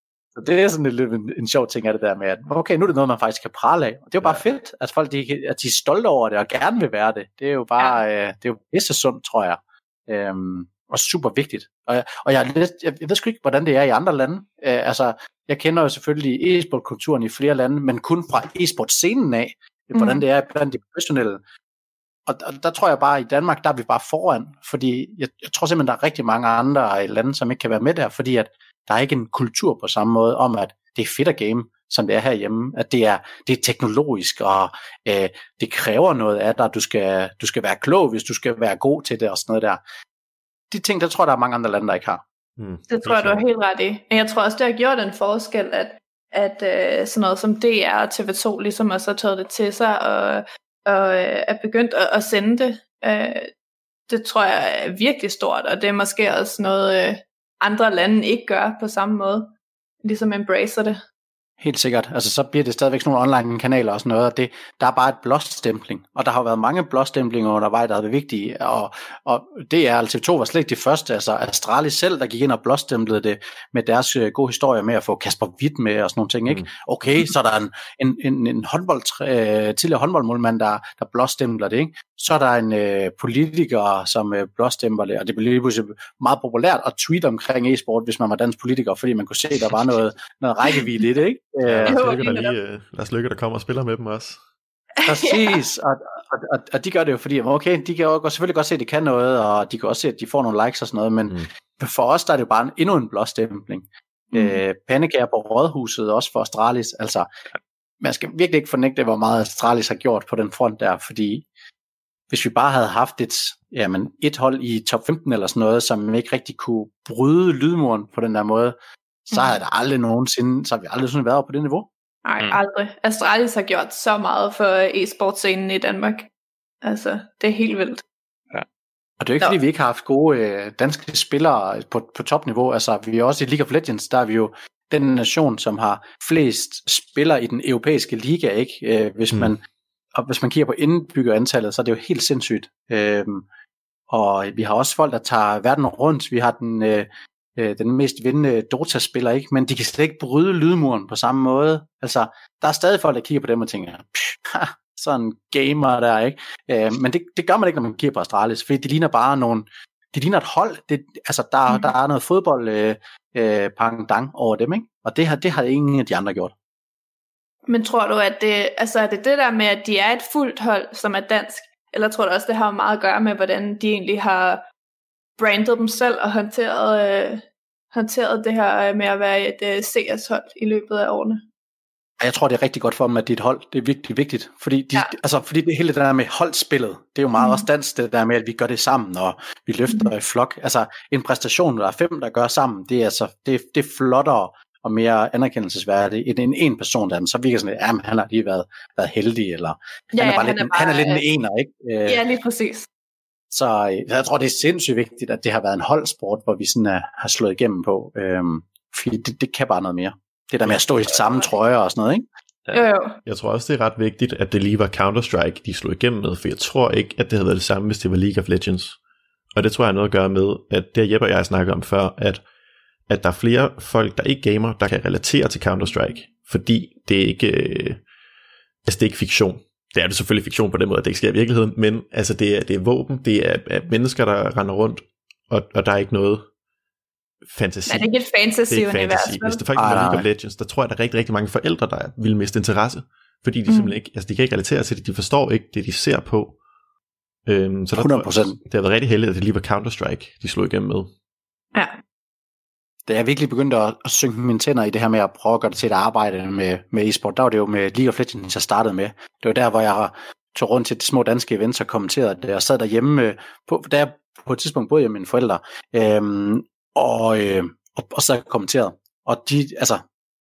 så det er sådan lidt en, en sjov ting af det der med, at okay, nu er det noget, man faktisk kan prale af. Og det er jo bare ja. fedt, at folk de, at de er stolte over det og gerne vil være det. Det er jo bare, ja. øh, det er jo pisse sundt, tror jeg. Øhm, og super vigtigt. Og, og jeg, jeg, jeg ved sgu ikke, hvordan det er i andre lande. Øh, altså, jeg kender jo selvfølgelig e-sport-kulturen i flere lande, men kun fra e-sport-scenen af, mm. hvordan det er blandt de professionelle. Og, og der tror jeg bare, at i Danmark, der er vi bare foran, fordi jeg, jeg tror simpelthen, der er rigtig mange andre lande, som ikke kan være med der, fordi at der er ikke en kultur på samme måde om, at det er fedt at game, som det er herhjemme. At det er, det er teknologisk, og øh, det kræver noget af dig. Du skal, du skal være klog, hvis du skal være god til det og sådan noget der. De ting, der tror jeg, der er mange andre lande, der ikke har. Mm, det tror jeg, du har helt ret i. Men jeg tror også, det har gjort en forskel, at, at øh, sådan noget som DR og TV2 ligesom også har taget det til sig, og, og øh, er begyndt at, at sende det. Øh, det tror jeg er virkelig stort, og det er måske også noget, øh, andre lande ikke gør på samme måde. Ligesom embracer det. Helt sikkert. Altså så bliver det stadigvæk sådan nogle online kanaler og sådan noget, og det, der er bare et blåstempling. Og der har været mange blåstemplinger undervejs, der har været vigtige, og, og det er altså to var slet ikke det første. Altså Astralis selv, der gik ind og blåstemplede det med deres øh, gode historie med at få Kasper Witt med og sådan nogle ting. Ikke? Mm. Okay, så er der en, en, en, en håndbold, øh, tidligere håndboldmålmand, der, der blåstempler det. Ikke? Så er der en øh, politiker, som øh, blåstempler det, og det blev lige pludselig meget populært at tweete omkring e-sport, hvis man var dansk politiker, fordi man kunne se, at der var noget, noget rækkevidde i det. Ikke? Ja, Lars Lykke, der lige, Lars Lykke, der kommer og spiller med dem også. Præcis, og, og, og, og de gør det jo fordi, okay, de kan jo selvfølgelig godt se, at de kan noget, og de kan også se, at de får nogle likes og sådan noget, men mm. for os der er det jo bare en, endnu en blåstempling. Mm. Øh, pandekager på Rådhuset, også for Astralis, altså, man skal virkelig ikke fornægte, hvor meget Astralis har gjort på den front der, fordi hvis vi bare havde haft et, jamen, et hold i top 15 eller sådan noget, som ikke rigtig kunne bryde lydmuren på den der måde, så havde der aldrig nogensinde, så har vi aldrig sådan været på det niveau. Nej, mm. aldrig. Astralis har gjort så meget for e-sportscenen i Danmark. Altså, det er helt vildt. Ja. Og det er ikke, Nå. fordi vi ikke har haft gode øh, danske spillere på, på topniveau. Altså, vi er også i League of Legends, der er vi jo den nation, som har flest spillere i den europæiske liga, ikke? Øh, hvis, mm. man, og hvis man kigger på indbyggerantallet, så er det jo helt sindssygt. Øh, og vi har også folk, der tager verden rundt. Vi har den øh, øh, den mest vindende Dota-spiller, ikke? men de kan slet ikke bryde lydmuren på samme måde. Altså, der er stadig folk, der kigger på dem og tænker, sådan gamer der, ikke? Øh, men det, det gør man ikke, når man kigger på Astralis, fordi de ligner bare nogle, de ligner et hold. Det, altså, der, mm. der er noget fodbold øh, øh, pangdang over dem, ikke? Og det har, det har ingen af de andre gjort. Men tror du, at det, altså, er det det der med, at de er et fuldt hold, som er dansk? Eller tror du også, det har meget at gøre med, hvordan de egentlig har brandet dem selv og håndteret, øh, håndteret det her øh, med at være et øh, CS-hold i løbet af årene? Jeg tror, det er rigtig godt for dem, at dit hold, det er vigtigt, vigtigt. Fordi, de, ja. altså, fordi det hele det der med holdspillet, det er jo meget mm. også dansk, det der med, at vi gør det sammen, og vi løfter mm. i flok. Altså, en præstation, der er fem, der gør sammen, det er, altså, det, det er flottere og mere anerkendelsesværdigt end en, en person der, så virker sådan, at ja, han har lige været, været heldig, eller ja, han er bare, han lidt, er bare, han er lidt en ener, ikke? Ja, lige præcis. Så øh, jeg tror, det er sindssygt vigtigt, at det har været en holdsport, hvor vi sådan er, har slået igennem på. Øhm, fordi det, det kan bare noget mere. Det der med at stå i samme trøjer og sådan noget, ikke? Jo, jo. Jeg tror også, det er ret vigtigt, at det lige var Counter-Strike, de slog igennem med, for jeg tror ikke, at det havde været det samme, hvis det var League of Legends. Og det tror jeg har noget at gøre med, at det Jeppe og jeg snakkede om før, at, at der er flere folk, der ikke gamer, der kan relatere til Counter-Strike, fordi det er ikke, øh, altså det er ikke fiktion. Det er det selvfølgelig fiktion på den måde, at det ikke sker i virkeligheden, men altså det er, det er våben, det er, er mennesker, der render rundt, og, og der er ikke noget fantasi. Nej, det er ikke et fantasy-univers. fantasy. Hvis det faktisk nej, League of. Legends, der tror jeg, der er rigtig, rigtig mange forældre, der vil miste interesse. Fordi de Mm. simpelthen ikke, altså de kan ikke relatere til det, de forstår ikke det, de ser på. Øhm, så der, 100%. Det har været rigtig heldigt, at det lige var Counter-Strike, de slog igennem med. Ja. Da jeg virkelig begyndte at, at synke mine tænder i det her med at prøve at gøre det til et arbejde med, med e-sport, der var det jo med League of Legends, jeg startede med. Det var der, hvor jeg tog rundt til de små danske events og kommenterede det. Jeg sad derhjemme, øh, på, da jeg på et tidspunkt boede jeg med mine forældre, øhm, og, øh, og, og så kommenterede. Og de, altså,